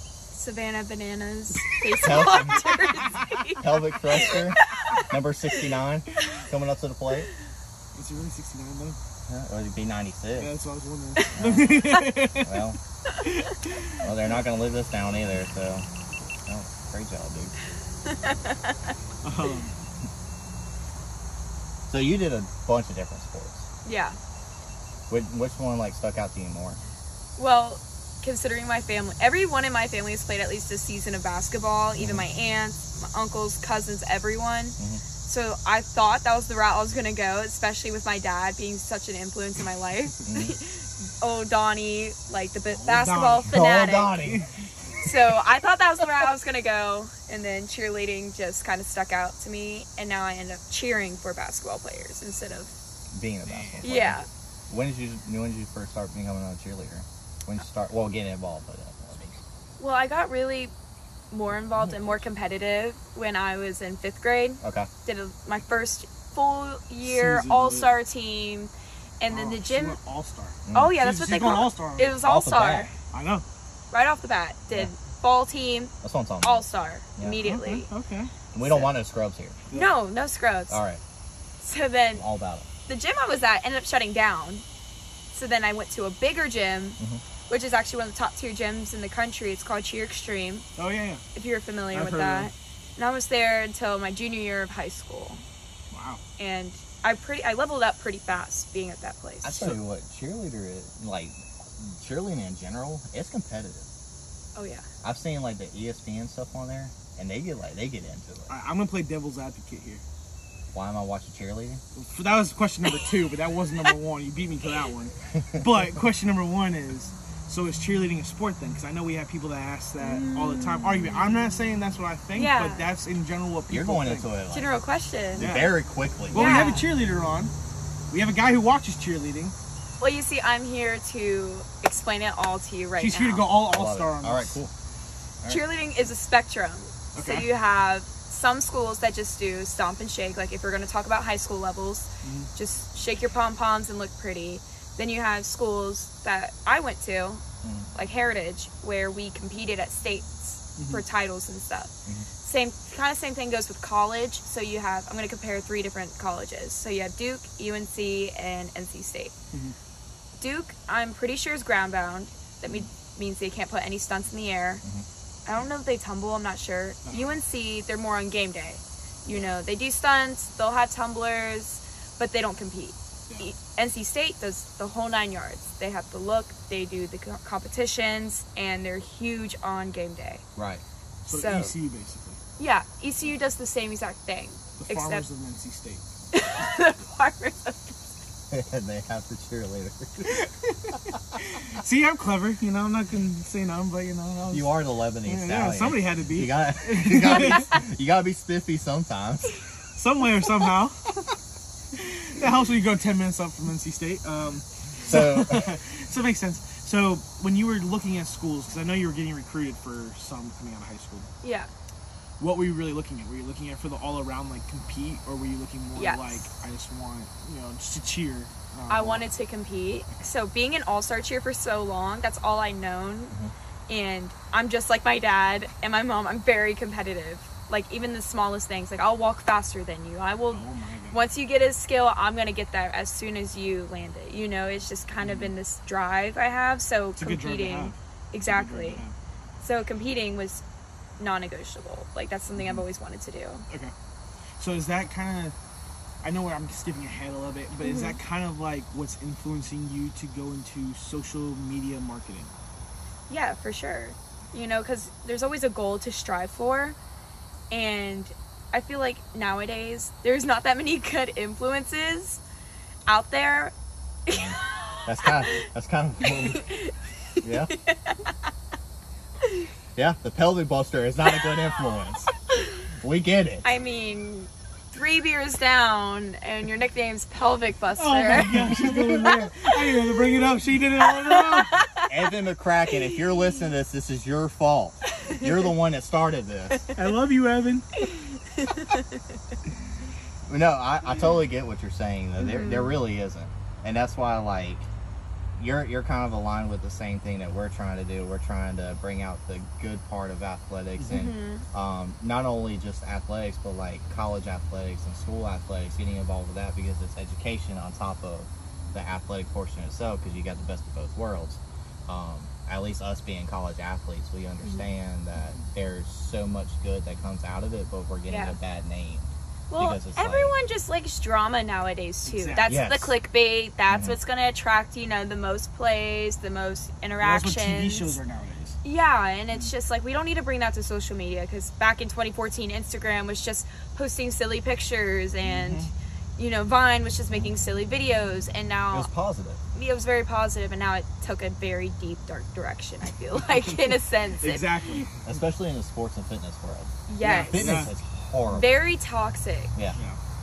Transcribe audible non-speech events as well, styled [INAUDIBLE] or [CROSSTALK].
Savannah [LAUGHS] Bananas baseball [LAUGHS] jersey. Pelvic thruster, number sixty-nine, coming up to the plate. Is it really 69 though? Yeah, Or it'd be Yeah, ninety-six. that's what I was wondering. Well, well, they're not gonna live this down either. So, oh, great job, [LAUGHS] dude. Um, So you did a bunch of different sports. Yeah. Which, which one like stuck out to you more? Well, considering my family, everyone in my family has played at least a season of basketball, Mm-hmm. even my aunts, my uncles, cousins, everyone. So I thought that was the route I was going to go, especially with my dad being such an influence in my life. [LAUGHS] oh, Donnie, like the b- basketball fanatic. Mm-hmm. Donnie. So I thought that was the route I was going to go. And then cheerleading just kind of stuck out to me. And now I end up cheering for basketball players instead of, Being a basketball player. yeah. When did you When did you first start becoming a cheerleader? When did you start? Well, getting involved with it. Well, I got really more involved and more competitive when I was in fifth grade. Okay. Did a, my first full Season year of it. All Star team, and then oh, the she gym. went all-star. Oh yeah, She- that's what she's they going call all-star it. It was All Off the Star bat. I know. right off the bat. Did ball team That's what I'm talking All about. Star Yeah. immediately. Okay. okay. We don't want no scrubs here. No, no scrubs. All right, So then I'm all about it. the gym I was at ended up shutting down. So then I went to a bigger gym, Mm-hmm. which is actually one of the top tier gyms in the country. It's called Cheer Extreme. Oh yeah. yeah. if you're familiar I've with heard of that. And I was there until my junior year of high school, Wow. and I pretty I leveled up pretty fast being at that place. I tell you what, cheerleader is like cheerleading in general. It's competitive. oh yeah, I've seen like the E ESPN stuff on there, and they get like they get into it. All right, I'm gonna play devil's advocate here. Why am I watching cheerleading? So that was question number two, but that wasn't number one. You beat me to that one. But question number one is, so is cheerleading a sport then? Because I know we have people that ask that all the time. Argument. I'm not saying that's what I think, Yeah. but that's in general what people You're going think. into it like, general question. Yeah. very quickly. Well, we Yeah. have a cheerleader on. We have a guy who watches cheerleading. Well, you see, I'm here to explain it all to you right She's now. here to go all I love it. all star on. All right, us. cool. Cheerleading is a spectrum. So Okay. you have some schools that just do stomp and shake. Like if we're going to talk about high school levels, just shake your pom poms and look pretty. Then you have schools that I went to, like Heritage, where we competed at states for titles and stuff. Same kind of same thing goes with college. So you have I'm going to compare three different colleges. So you have Duke, UNC, and NC State. Duke, I'm pretty sure is ground bound. That me- means they can't put any stunts in the air. I don't know if they tumble. I'm not sure. Uh-huh. UNC, they're more on game day. You know, they do stunts. They'll have tumblers, but they don't compete. E- NC State does the whole nine yards. They have the look. They do the co- competitions, and they're huge on game day. Right. [LAUGHS] So, E So- ECU basically, Yeah, ECU does the same exact thing, the except farmers of NC State. the [LAUGHS] farmers. and they have the cheerleader. [LAUGHS] See, I'm clever. You know, I'm not gonna say none, but you know, I was, You are the Lebanese Yeah, yeah, stallion. somebody had to be. You got. [LAUGHS] You got to be. You got to be spiffy sometimes. some way or somehow. [LAUGHS] that helps when you go 10 minutes up from NC State. Um, So [LAUGHS] so it makes sense. So when you were looking at schools, because I know you were getting recruited for some coming out of high school, Yeah. what were you really looking at? Were you looking at for the all around like compete, or were you looking more Yes. like I just want you know just to cheer? um, I wanted to compete. So being an all-star cheer for so long, that's all I known. And I'm just like my dad and my mom. I'm very competitive. Like even the smallest things, like I'll walk faster than you. I Oh will my god. once you get a skill, I'm gonna get that as soon as you land it. You know, it's just kind of been this drive I have. So Mm. It's a good drive to have. competing, It's exactly. Yeah. So competing was non-negotiable. Like that's something Mm-hmm. I've always wanted to do. Okay. So is that kind of? I know where I'm skipping ahead a little bit, but is Mm-hmm. that kind of like what's influencing you to go into social media marketing? Yeah, for sure. You know, because there's always a goal to strive for. And I feel like nowadays there's not that many [LAUGHS] good influences out there. That's kind. Of, that's kind of. yeah. Yeah, the pelvic buster is not a good influence. We get it. I mean, three beers down and your nickname's Pelvic Buster. Oh [LAUGHS] my gosh, she's going there. I didn't have to bring it up. She did it all along. Evan McCracken, if you're listening to this, this is your fault. You're the one that started this. I love you, Evan. [LAUGHS] No, I, I totally get what you're saying. Though. There, there really isn't, and that's why like you're you're kind of aligned with the same thing that we're trying to do. We're trying to bring out the good part of athletics Mm-hmm. and um, not only just athletics, but like college athletics and school athletics. Getting involved with that because it's education on top of the athletic portion itself. Because you got the best of both worlds. Um, at least us being college athletes, we understand that there's so much good that comes out of it, but we're getting Yeah. a bad name. Well, because it's like- everyone just likes drama nowadays too. Exact- Mm-hmm. That's Yes. the clickbait. That's what's going to attract, you know, the most plays, the most That's what interactions. TV shows are nowadays. Yeah, and it's just like we don't need to bring that to social media because back in 2014, Instagram was just posting silly pictures, and Mm-hmm. you know, Vine was just making silly videos, and It now was positive. it was very positive, and now it took a very deep, dark direction. I feel [LAUGHS] like, in a sense, It- Exactly. especially in the sports and fitness world. yes, Fitness is horrible. very toxic. yeah. Yeah.